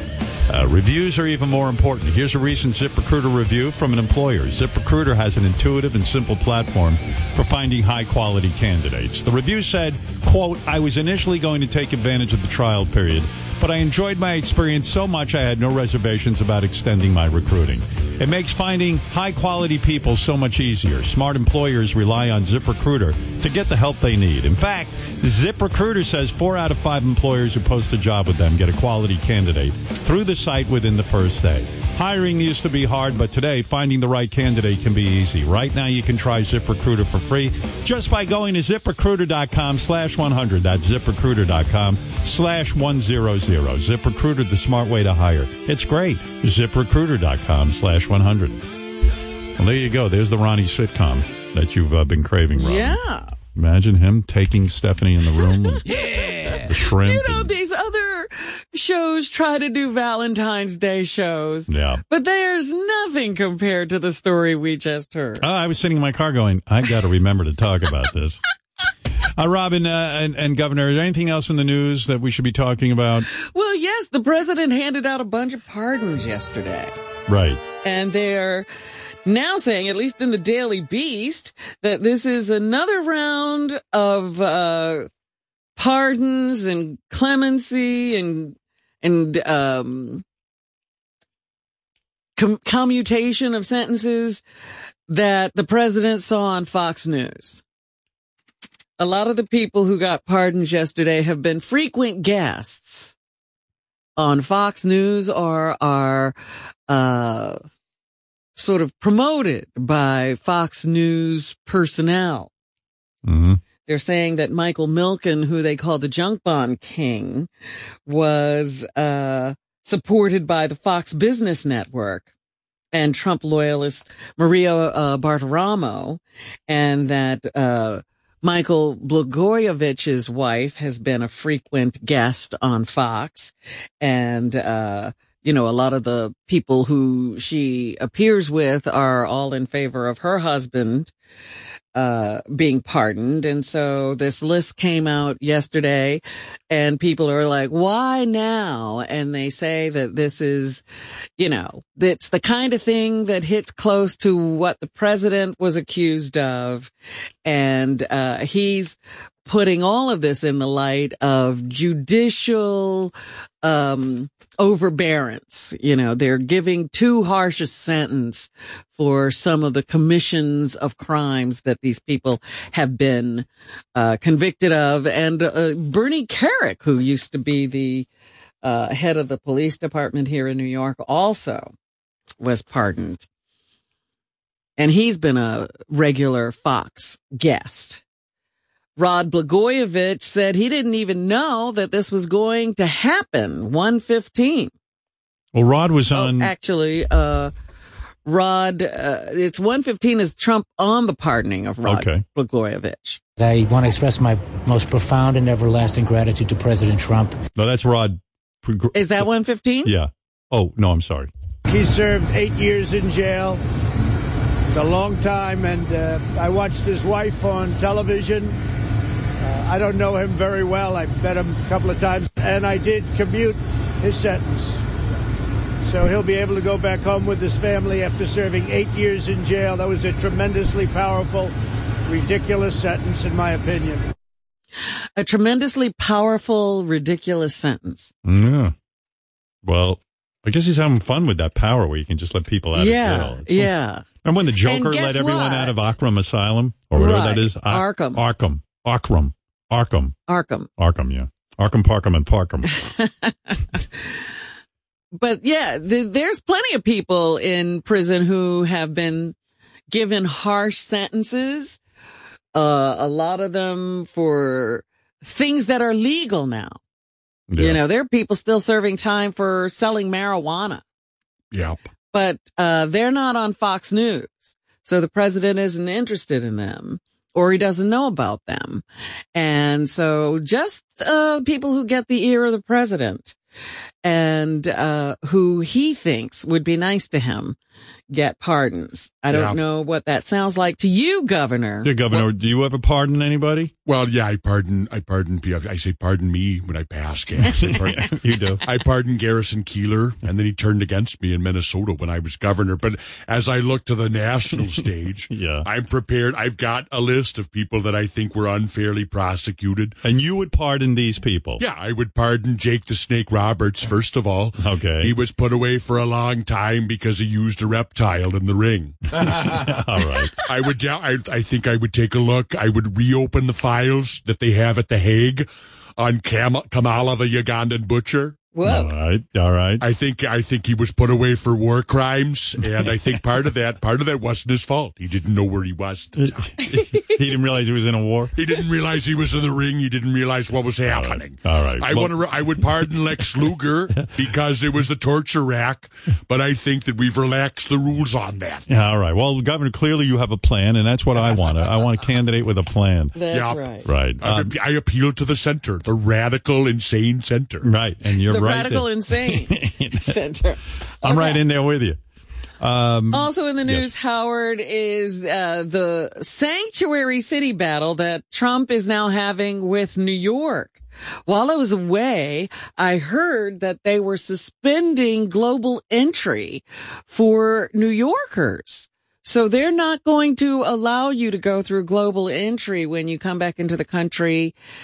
Uh, reviews are even more important. Here's a recent ZipRecruiter review from an employer. ZipRecruiter has an intuitive and simple platform for finding high quality candidates. The review said, quote, I was initially going to take advantage of the trial period, but I enjoyed my experience so much I had no reservations about extending my recruiting. It makes finding high quality people so much easier. Smart employers rely on ZipRecruiter to get the help they need. In fact, ZipRecruiter says four out of five employers who post a job with them get a quality candidate through the site within the first day. Hiring used to be hard, but today finding the right candidate can be easy. Right now, you can try ZipRecruiter for free just by going to ZipRecruiter.com slash 100. That's ZipRecruiter.com slash 100. ZipRecruiter, the smart way to hire. It's great. ZipRecruiter.com slash 100. Well, there you go. There's the Ronnie sitcom that you've uh, been craving, Ronnie. Yeah. Imagine him taking Stephanie in the room. And The shrimp. You know, and- these other shows try to do Valentine's Day shows, yeah. but there's nothing compared to the story we just heard. Oh, I was sitting in my car going, I got to remember to talk about this. Uh, Robin uh, and, and Governor, is there anything else in the news that we should be talking about? Well, yes, the president handed out a bunch of pardons yesterday. Right. And they're now saying, at least in the Daily Beast, that this is another round of uh, pardons and clemency and and um, com- commutation of sentences that the president saw on Fox News. A lot of the people who got pardons yesterday have been frequent guests on Fox News or are uh, sort of promoted by Fox News personnel. Mm-hmm. They're saying that Michael Milken, who they call the junk bond king, was uh, supported by the Fox Business Network and Trump loyalist Maria uh, Bartiromo, and that uh, Michael Blagojevich's wife has been a frequent guest on Fox, and uh, you know a lot of the people who she appears with are all in favor of her husband uh, being pardoned. And so this list came out yesterday and people are like, why now? And they say that this is, you know, it's the kind of thing that hits close to what the president was accused of. And, uh, he's putting all of this in the light of judicial, um, overbearance. You know, they're giving too harsh a sentence for some of the commissions of crimes that these people have been uh, convicted of. And uh, Bernie Carrick, who used to be the uh, head of the police department here in New York, also was pardoned. And he's been a regular Fox guest. Rod Blagojevich said he didn't even know that this was going to happen. 115. Well, Rod was Oh, on. Actually, uh, Rod, uh, it's 115 is Trump on the pardoning of Rod Okay. Blagojevich. I want to express my most profound and everlasting gratitude to President Trump. No, that's Rod. Prog- Is that 115? Yeah. Oh no, I'm sorry. He served eight years in jail. It's a long time, and uh, I watched his wife on television. Uh, I don't know him very well. I've met him a couple of times, and I did commute his sentence. So he'll be able to go back home with his family after serving eight years in jail. That was a tremendously powerful, ridiculous sentence, in my opinion. A tremendously powerful, ridiculous sentence. Yeah. Well, I guess he's having fun with that power where you can just let people out yeah. of jail. It's like- yeah. Remember when the Joker And guess let everyone what? out of Arkham Asylum or whatever Right. that is? Ar- Arkham. Arkham. Arkham. Arkham. Arkham. Arkham. Yeah. Arkham, Parkham, and Parkham. but yeah, th- there's plenty of people in prison who have been given harsh sentences. Uh, a lot of them for things that are legal now. You know, there are people still serving time for selling marijuana, Yep. but, uh, they're not on Fox News. So the president isn't interested in them or he doesn't know about them. And so just, uh, people who get the ear of the president and, uh, who he thinks would be nice to him get pardons. I don't Yeah. know what that sounds like to you, governor. Yeah, Governor, do you ever pardon anybody? Well, yeah, I pardon. I pardon. I say pardon me when I pass gas. I pardon- you do. I pardon Garrison Keeler, and then he turned against me in Minnesota when I was governor. But as I look to the national stage, yeah. I'm prepared. I've got a list of people that I think were unfairly prosecuted, and you would pardon these people. Yeah, I would pardon Jake the Snake Roberts first of all. Okay, he was put away for a long time because he used a reptile in the ring. All right. I would. Yeah, I, I think I would take a look. I would reopen the files that they have at the Hague on Kam- Kamala, the Ugandan butcher. Whoa. All right. All right. I think I think he was put away for war crimes, and I think part of that part of that wasn't his fault. He didn't know where he was. at the time. he didn't realize he was in a war. He didn't realize he was in the ring. He didn't realize what was happening. All right. I Well- want to. I would pardon Lex Luger because it was the torture rack, but I think that we've relaxed the rules on that. Yeah, all right. Well, Governor, clearly you have a plan, and that's what I want. I want a candidate with a plan. That's Yup. right. Right. I, Um, I appeal to the center, the radical, insane center. Right. And you're the right. radical there. insane center. I'm right in there with you. Um, Also in the yes. news, Howard is uh, the sanctuary city battle that Trump is now having with New York. While I was away, I heard that they were suspending global entry for New Yorkers. So they're not going to allow you to go through global entry when you come back into the country